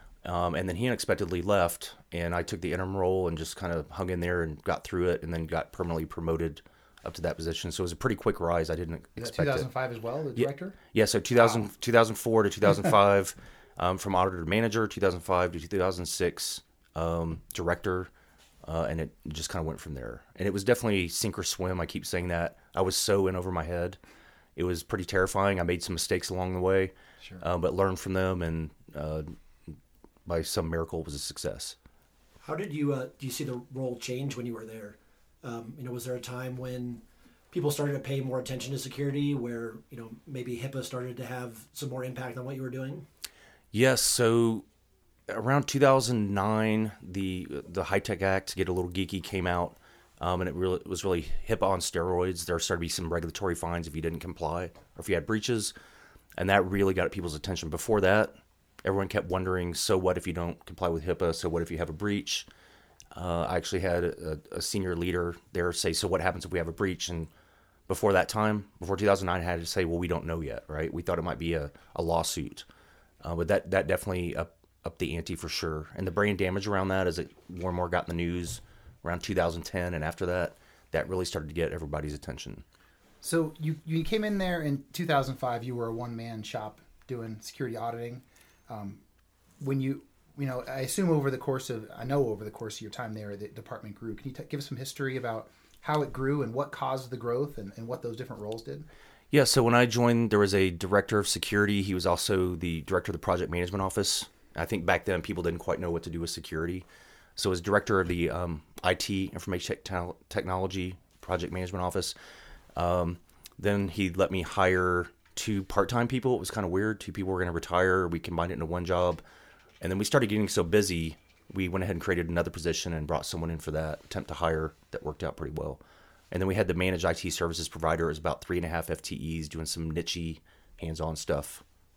um, and then he unexpectedly left, and I took the interim role and just kind of hung in there and got through it, and then got permanently promoted up to that position. So it was a pretty quick rise. I didn't expect it. 2005 as well, the director? Yeah, so 2000, 2004 to 2005, um, from auditor to manager, 2005 to 2006, um, director, uh, and it just kind of went from there. And it was definitely sink or swim. I keep saying that. I was so in over my head. It was pretty terrifying. I made some mistakes along the way, Sure. uh, but learned from them, and uh, by some miracle, it was a success. How did you uh, do you see the role change when you were there? Um, you know, was there a time when people started to pay more attention to security, where you know maybe HIPAA started to have some more impact on what you were doing? Yes. So around 2009, the the HITECH Act, to get a little geeky, came out, um, and it really it was really HIPAA on steroids. There started to be some regulatory fines if you didn't comply or if you had breaches, and that really got people's attention. Before that, everyone kept wondering, so what if you don't comply with HIPAA? So what if you have a breach? Uh, I actually had a, a, senior leader there say, so what happens if we have a breach? And before that time, before 2009, I had to say, well, we don't know yet, right? We thought it might be a, a lawsuit. Uh, but that, that definitely up, up the ante for sure. And the brain damage around that as it more and more got in the news around 2010 and after that, that really started to get everybody's attention. So you, you came in there in 2005, you were a one man shop doing security auditing. Um, when you you know, I assume over the course of, I know over the course of your time there, the department grew. Can you t- give us some history about how it grew and what caused the growth and, and what those different roles did? Yeah, so when I joined, there was a director of security. He was also the director of the project management office. I think back then people didn't quite know what to do with security. So as director of the um, IT, information technology project management office, um, then he let me hire two part-time people. It was kind of weird. Two people were going to retire. We combined it into one job. And then we started getting so busy, we went ahead and created another position and brought someone in for that attempt to hire that worked out pretty well. And then we had the managed IT services provider. It was about three and a half FTEs doing some nichey, hands-on stuff